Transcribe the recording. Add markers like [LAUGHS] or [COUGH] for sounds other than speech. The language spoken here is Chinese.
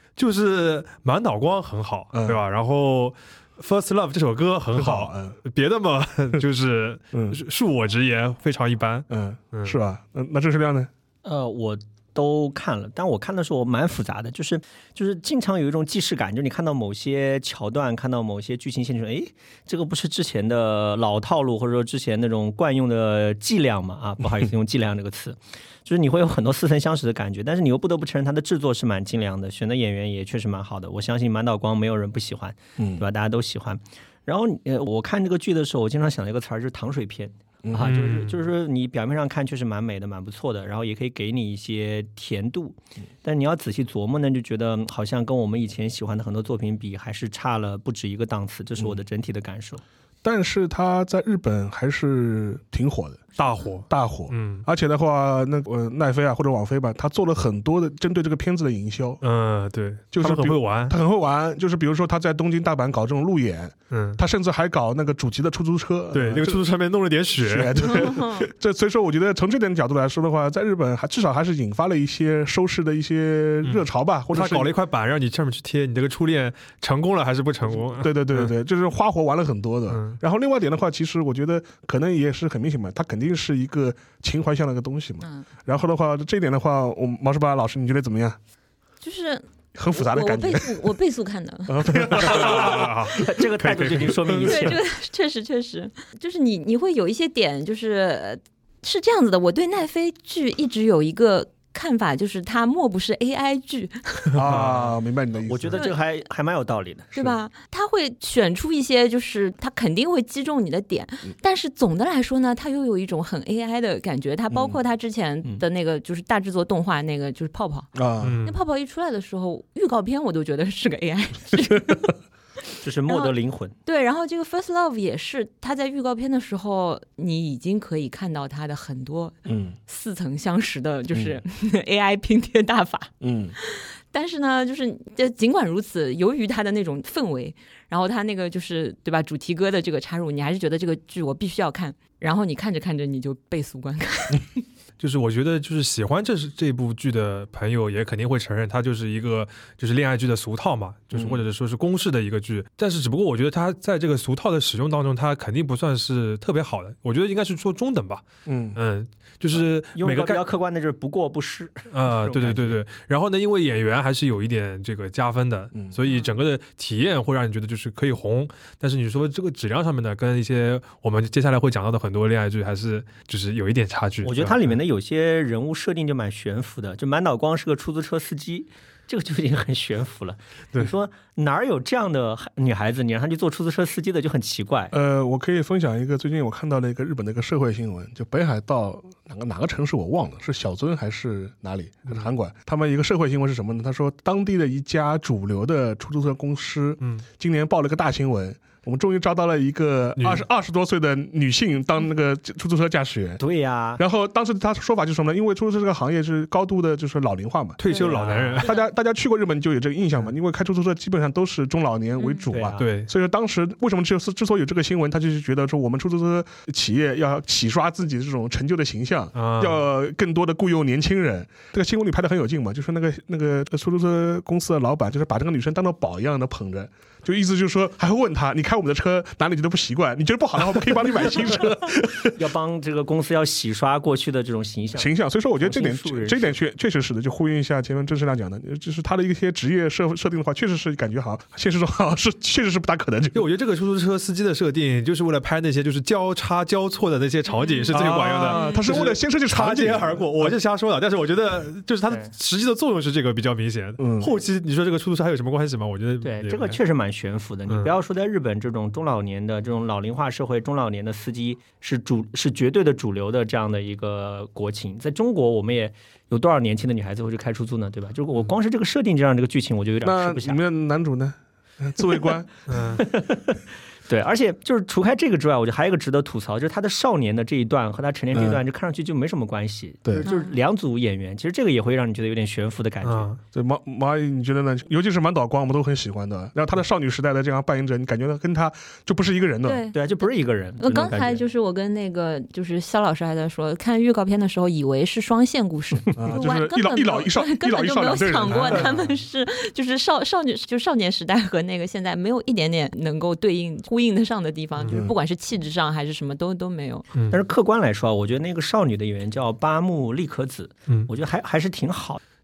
就是满脑光很好，嗯对吧？然后 First Love 这首歌很好，嗯别的嘛 [LAUGHS] 就是嗯恕我直言非常一般，嗯，嗯，是吧？那那郑世亮呢？呃，我都看了，但我看的时候蛮复杂的，就是就是经常有一种既视感，就是你看到某些桥段，看到某些剧情线，就哎，这个不是之前的老套路，或者说之前那种惯用的伎俩嘛？啊，不好意思，用伎俩这个词，就是你会有很多似曾相识的感觉，但是你又不得不承认它的制作是蛮精良的，选的演员也确实蛮好的，我相信满岛光没有人不喜欢，嗯对吧？大家都喜欢。然后呃，我看这个剧的时候，我经常想到一个词儿，就是糖水片。啊，就是就是说你表面上看确实蛮美的，蛮不错的，然后也可以给你一些甜度，但你要仔细琢磨呢，就觉得嗯好像跟我们以前喜欢的很多作品比，还是差了不止一个档次，这是我的整体的感受。 [LAUGHS] 但是他在日本还是挺火的，大火，大火。嗯而且的话，那个呃奈飞啊或者网飞吧，他做了很多的针对这个片子的营销，嗯，对，就是他们比很如会玩，他很会玩。就是比如说他在东京、大阪搞这种路演，嗯，他甚至还搞那个主题的出租车。对，呃那个这出租车上面弄了点雪， [LAUGHS] 是对，嗯这所以说，我觉得从这点角度来说的话，在日本还至少还是引发了一些收视的一些热潮吧，或者他是搞了一块板让你上面去贴，你这个初恋成功了还是不成功？ [LAUGHS] 对对对对对，就是花活玩了很多的。嗯然后另外一点的话，其实我觉得可能也是很明显嘛，它肯定是一个情怀向的一个东西嘛。嗯，然后的话，这一点的话，我们毛十八老师你觉得怎么样？就是很复杂的我我感倍觉。速我倍速看的，啊啊这个态度就已经说明一对切这了。个确实确实，就是你你会有一些点，就是呃是这样子的。我对奈飞剧一直有一个看法，就是它莫不是 AI 剧，啊，明白你的意思。我觉得这个还还蛮有道理的。对吧？它会选出一些，就是它肯定会击中你的点，但是总的来说呢，它又有一种很 AI 的感觉。它包括它之前的那个就是大制作动画那个就是泡泡，啊，嗯那，泡泡一出来的时候，预告片我都觉得是个 AI。就是莫得灵魂，对，然后这个 First Love 也是，他在预告片的时候，你已经可以看到他的很多嗯似曾相识的，就是嗯 [LAUGHS] AI 拼贴大法。嗯但是呢，就是呃，尽管如此，由于它的那种氛围，然后它那个就是对吧，主题歌的这个插入，你还是觉得这个剧我必须要看。然后你看着看着你就倍速观看，就是我觉得就是喜欢这是这部剧的朋友也肯定会承认，它就是一个就是恋爱剧的俗套嘛，就是嗯或者是说是公式的一个剧。但是只不过我觉得它在这个俗套的使用当中，它肯定不算是特别好的，我觉得应该是说中等吧。嗯嗯，就是用每一个个比概较客观的，就是不过不失。啊，这种对对感对对。然后呢，因为演员还是有一点这个加分的，嗯所以整个的体验会让你觉得就是可以红。但是你说这个质量上面呢，跟一些我们接下来会讲到的很多恋爱剧还是就是有一点差距。我觉得对吧它里面的有些人物设定就蛮悬浮的，就满岛光是个出租车司机，这个就已经很悬浮了。对你说哪儿有这样的女孩子，你让她去做出租车司机的就很奇怪。呃，我可以分享一个最近我看到了一个日本的一个社会新闻，就北海道哪个哪个城市我忘了，是小樽还是哪里还是函馆？他们一个社会新闻是什么呢？他说当地的一家主流的出租车公司嗯，今年报了个大新闻，我们终于招到了一个女二十二十多岁的女性当那个出租车驾驶员。对呀、然后当时他说法就是什么呢？因为出租车这个行业是高度的就是老龄化嘛，退休老男啊 [LAUGHS] 人，大家大家去过日本就有这个印象嘛，因为开出租车基本上都是中老年为主对嘛。啊嗯对。所以说当时为什么之之所以有这个新闻，他就是觉得说我们出租车企业要洗刷自己这种陈旧的形象。啊，要更多的雇佣年轻人，这个新闻里拍的很有劲嘛，就是那个那个出租车公司的老板，就是把这个女生当做宝一样的捧着，就意思就是说还会问她，你开我们的车哪里觉得不习惯？你觉得不好的话，我们可以帮你买新 [LAUGHS] 车。要帮这个公司要洗刷过去的这种形象。形象，所以说我觉得这点重新树立这这点确确实是的，就呼应一下前面郑世亮讲的，就是他的一些职业设设定的话，确实是感觉好像现实中好像是确实是不大 [LAUGHS] 可能这就个。我觉得这个出租车司机的设定，就是为了拍那些就是交叉交错的那些场嗯景是最管用的。啊他是为了先设计擦场景肩而过，我是瞎说的，但是我觉得就是它的对实际的作用是这个比较明显。嗯后期你说这个出租车还有什么关系吗？我觉得对，也这个没确实蛮悬浮的。你嗯不要说在日本这种中老年的这种老龄化社会，中老年的司机是主是绝对的主流的这样的一个国情，在中国我们也有多少年轻的女孩子会去开出租呢？对吧？就我光是这个设定这样的一个剧情，我就有点那吃不你下们。的男主呢？ [LAUGHS] 自卫 [LAUGHS] 官，嗯对，而且就是除开这个之外，我觉得还有一个值得吐槽，就是他的少年的这一段和他成年这一段，就看上去就没什么关系。对 [LAUGHS] 就是两组演员，其实这个也会让你觉得有点悬浮的感觉。嗯，对马马蚁，你觉得呢？尤其是满岛光，我们都很喜欢的。然后他的少女时代的这样扮演者，你感觉到跟他就不是一个人的。对。对啊，就不是一个人。那那种刚感才觉就是我跟那个就是肖老师还在说，看预告片的时候以为是双线故事，啊，就完是一根老本一老没有一少，一根老本一就少没有两对人想 [LAUGHS] 过啊。他们是就是少少女就少年时代和那个现在没有一点点能够对应呼应得上的地方，就是嗯不管是气质上还是什么都都没有。嗯但是客观来说啊，我觉得那个少女的演员叫八木莉可子，嗯我觉得还还是挺好的。